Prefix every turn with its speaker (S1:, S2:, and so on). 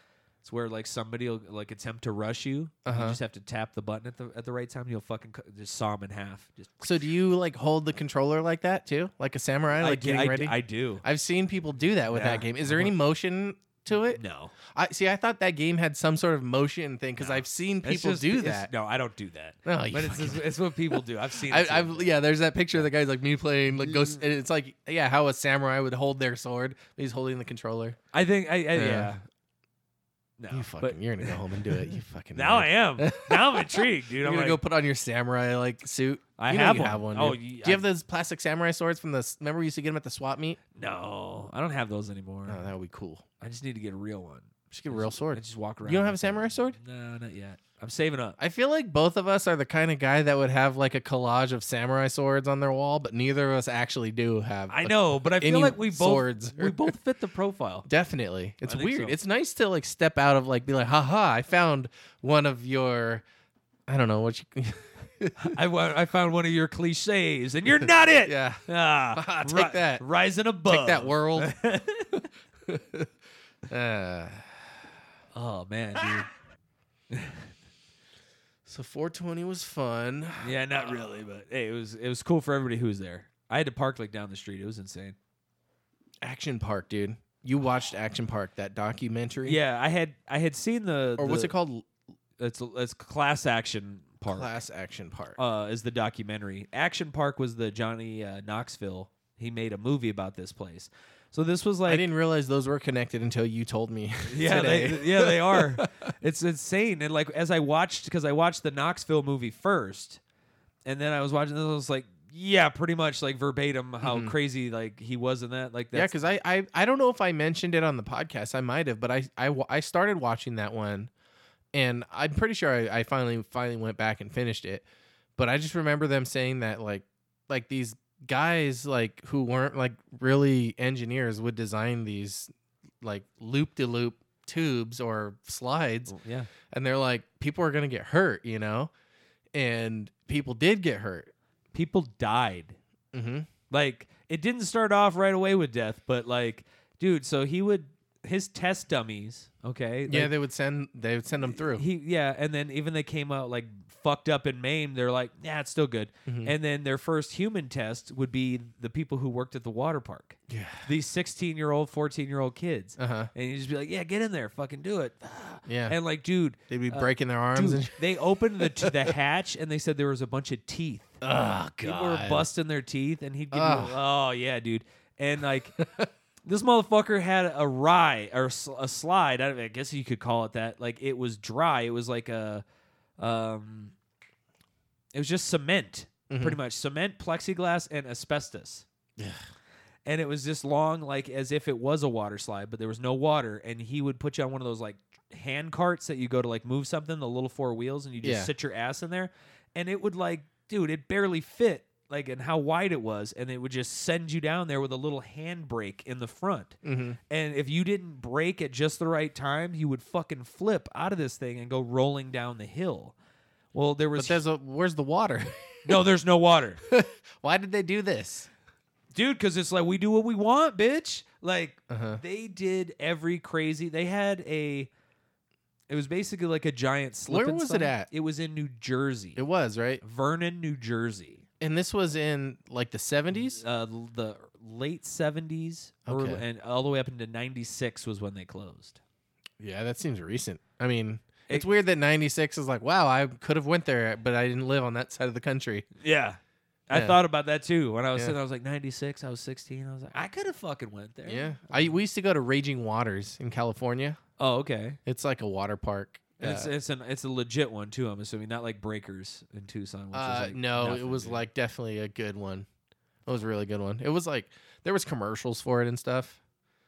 S1: It's where like somebody will like attempt to rush you. You
S2: Uh-huh.
S1: just have to tap the button at the at the right time. You'll fucking cu- just saw him in half. Just
S2: So do you like hold the controller like that too, like a samurai, like
S1: I, do-
S2: getting
S1: I, do-
S2: ready?
S1: I do.
S2: have seen people do that with
S1: Yeah. Uh-huh.
S2: that game. Is there any motion to it?
S1: no,
S2: I see. I thought that game had some sort of motion thing because
S1: No.
S2: I've seen
S1: It's
S2: people
S1: just-
S2: do
S1: it's-
S2: that.
S1: No, I don't do that.
S2: No, you
S1: but it's, it's, it's what people do. I've seen.
S2: I,
S1: it
S2: I've yeah. There's that picture of the guy's like me playing like
S1: Mm.
S2: ghost, and it's like yeah, how a samurai would hold their sword. But he's holding the controller.
S1: I think. I, I yeah.
S2: Yeah.
S1: No,
S2: You fucking,
S1: but
S2: you're gonna go home and do it. You fucking.
S1: now I
S2: nerd.
S1: am. Now I'm intrigued, dude.
S2: You're
S1: I'm
S2: gonna
S1: like,
S2: go put on your samurai like suit.
S1: I
S2: you know
S1: have
S2: you
S1: one.
S2: have one.
S1: Oh,
S2: dude.
S1: ye-
S2: do you have
S1: I-
S2: those plastic samurai swords from the? s- Remember we used to get them at the swap meet?
S1: no, I don't have those anymore.
S2: Oh, that would be cool.
S1: I just need to get a real one.
S2: Just get a real
S1: I
S2: sword.
S1: just walk around.
S2: You don't have a
S1: with them.
S2: samurai sword?
S1: No, not yet. I'm saving up.
S2: I feel like both of us are the kind of guy that would have like a collage of samurai swords on their wall, but neither of us actually do have.
S1: I
S2: a-
S1: know, but I feel
S2: any
S1: like we both
S2: swords
S1: we
S2: or-
S1: both fit the profile.
S2: Definitely, it's
S1: think
S2: weird.
S1: so.
S2: It's nice to like step out of like be like, haha, I found one of your. I don't know what you.
S1: I, wa- I found one of your cliches, and you're not it.
S2: yeah.
S1: Ah,
S2: Take
S1: ri-
S2: that.
S1: Rising above.
S2: Take that world. uh,
S1: Oh man, dude.
S2: so 420 was fun.
S1: yeah, not really, but hey, it was it was cool for everybody who was there. I had to park like down the street. It was insane.
S2: Action Park, dude. You watched Action Park, that documentary?
S1: Yeah, I had I had seen the
S2: Or what's
S1: the-
S2: it called?
S1: It's it's class action park.
S2: Class Action Park.
S1: uh, is the documentary. Action Park was the Johnny uh, Knoxville. He made a movie about this place. So this was like
S2: I didn't realize those were connected until you told me.
S1: yeah,
S2: today.
S1: They, yeah, they are. it's insane. And like as I watched, because I watched the Knoxville movie first, and then I was watching this, I was like, yeah, pretty much like verbatim how crazy like he was in that. Like
S2: Mm-hmm. Yeah,
S1: that's,
S2: because I, I I don't know if I mentioned it on the podcast. I might have, but I I, wa- I started watching that one, and I'm pretty sure I, I finally finally went back and finished it. But I just remember them saying that like like these guys like who weren't like really engineers would design these like loop de loop tubes or slides
S1: yeah.
S2: and they're like people are gonna get hurt you know and people did get hurt
S1: People died.
S2: mm-hmm.
S1: Like it didn't start off right away with death, but like, dude, so he would his test dummies, okay?
S2: yeah
S1: like,
S2: they would send they would send them through
S1: he yeah, and then even they came out like fucked up and maimed, they're like, yeah, it's still good.
S2: Mm-hmm.
S1: And then their first human test would be the people who worked at the water park.
S2: Yeah.
S1: These sixteen year old, fourteen year old kids.
S2: uh-huh
S1: And you just be like, Yeah, get in there, fucking do it.
S2: yeah
S1: And like, dude,
S2: They'd be breaking their arms.
S1: dude
S2: and
S1: they opened the t- the hatch and they said there was a bunch of teeth.
S2: oh
S1: People were busting their teeth, and he'd give
S2: Ugh.
S1: you, oh yeah, dude, and like this motherfucker had a rye or s- a slide. I, don't- I guess you could call it that. Like it was dry. It was like a, um, it was just cement, pretty
S2: Mm-hmm.
S1: much cement, plexiglass, and asbestos. And it was this long, like as if it was a water slide, but there was no water. And he would put you on one of those like hand carts that you go to like move something, the little four wheels, and you just
S2: Yeah.
S1: sit your ass in there. And it would like, dude, it barely fit, like, and how wide it was. And it would just send you down there with a little handbrake in the front.
S2: mm-hmm.
S1: And if you didn't brake at just the right time, you would fucking flip out of this thing and go rolling down the hill. Well, there
S2: But
S1: was
S2: there's a where's the water?
S1: no, there's no water.
S2: Why did they do this?
S1: dude because it's like we do what we want bitch like
S2: Uh-huh.
S1: they did every crazy they had a it was basically like a giant slip
S2: Where
S1: and
S2: was it
S1: slide.
S2: at?
S1: it was in new jersey
S2: It was right,
S1: vernon new jersey
S2: and this was in like the 70s.
S1: uh, l- the late 70s early-
S2: Okay.
S1: and all the way up into 96 was when they closed
S2: Yeah, that seems recent. I mean, it's
S1: It-
S2: weird that 96 is like, wow, I could have went there, but I didn't live on that side of the country.
S1: yeah I
S2: Yeah.
S1: thought about that too when I was
S2: Yeah.
S1: sitting. I was like 96. I was 16. I was like, I could have fucking went there.
S2: Yeah, I we used to go to Raging Waters in California.
S1: Oh, okay.
S2: It's like a water park.
S1: And It's
S2: Uh,
S1: it's an it's a legit one too. I'm assuming not like Breakers in Tucson. Which
S2: uh,
S1: is like
S2: no, it
S1: nothing,
S2: was
S1: dude.
S2: like definitely a good one. It was a really good one. It was like there was commercials for it and stuff.